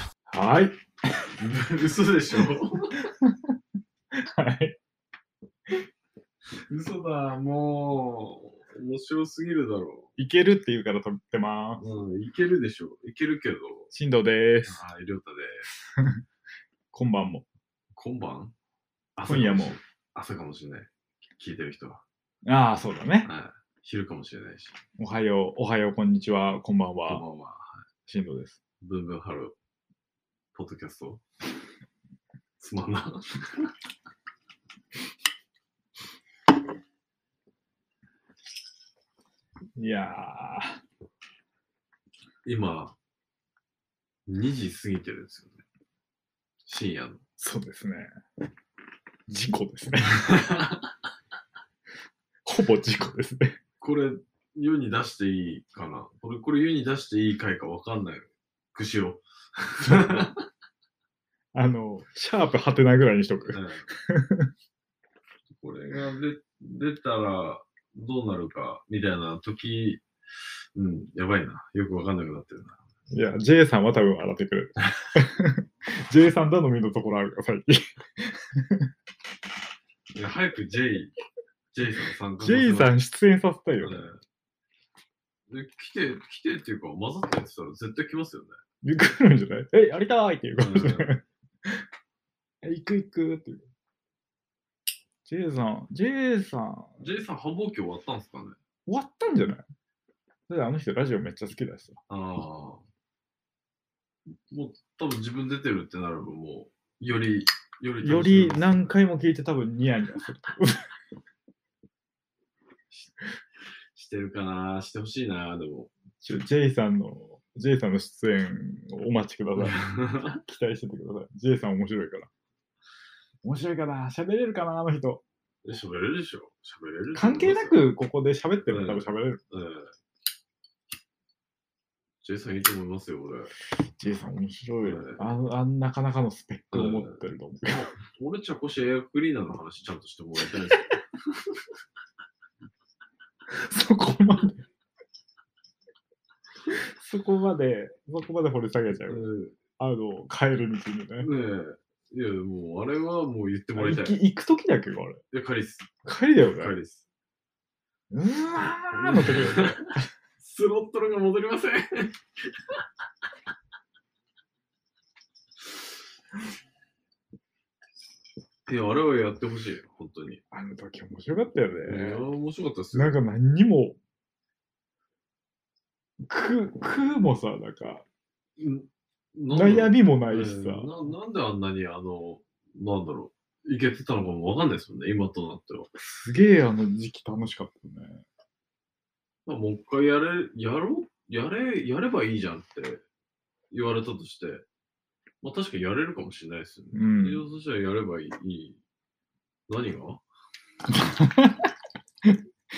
はい。 嘘でしょはい。嘘だ、もう、面白すぎるだろいけるって言うから撮ってます。う。うん、いけるでしょ。いけるけど。進藤です。はい、りょうたです。今晩も。今晩朝今夜もかし。朝かもしれない。聞いてる人は。ああ、そうだね。はい。昼かもしれないし。おはよう、おはよう、こんにちは、こんばんこんばは。んは。進藤です。ブンブンハロー。ポッドキャスト。つまんな。いや今、2時過ぎてるんですよね。深夜の。ー、そうですね。事故です ね。ほぼ事故ですね。これ、世に出していいかな俺、これ世に出していい回かわかんない。くしよう。あの、シャープはてなぐらいにしとく。これが出出たらどうなるかみたいな時、うん、やばいな。よくわかんなくなってるな。いや、J さんは多分洗ってくれ る。J さん頼みのところあるよ、最近。いや早く J、J さん参加 J さん、ん出演させたいよね。うんで来て、来てっていうか、混ざってやってたら絶対来ますよね。で来るんじゃないえ、やりたいっていう感じで。うえ行く行くっていう。J さん、J さん、 J さん、繁忙期終わったんですかね終わったんじゃないだってあの人ラジオめっちゃ好きだしさ。ああ。もう、多分自分出てるってなれば、もう、より、よりよ楽しみります何回も聞いて多分ニヤニヤする。してるかなしてほしいなでも。 ちょ J さんの、J さんの出演をお待ちください。期待しててください。J さん面白いから。面白いかな喋れるかなあの人。喋れるでしょ喋れると思関います係よな。くここで喋っても多分喋れる。ええ。J さんいいと思いますよ、 俺。 J さん面白いよねうん。あのあんなかなかのスペックを持ってると思う。俺、茶こしエアクリーナーの話ちゃんとしてもらいたいんです よ。そこまで。そこまで、そこまで掘り下げちゃ う。あの、帰る道にね。ええ。いや、もう、あれはもう言ってもらいた行い。きい行くときだけど、あれ。や、カリス。帰りだよカね。リス。うわーの時だよね。スロットルが戻りません。いや、あれはやってほしい、本当に。いあの時面白かったよや、ね。面白かったっすよ。なんか何にも、く、くもさ、なんか、うんなんだろう悩みもないしうんさ。ななんであんなに、あの、なんだろう、いけてたのかもわかんないですよね、今となっては。すげえあの時期楽しかったよね。まあもう一回やれ、やろう、やれ、やればいいじゃんって言われたとして、まあ確かにやれるかもしれないですよね。うん要素としてはやればいい。いい何が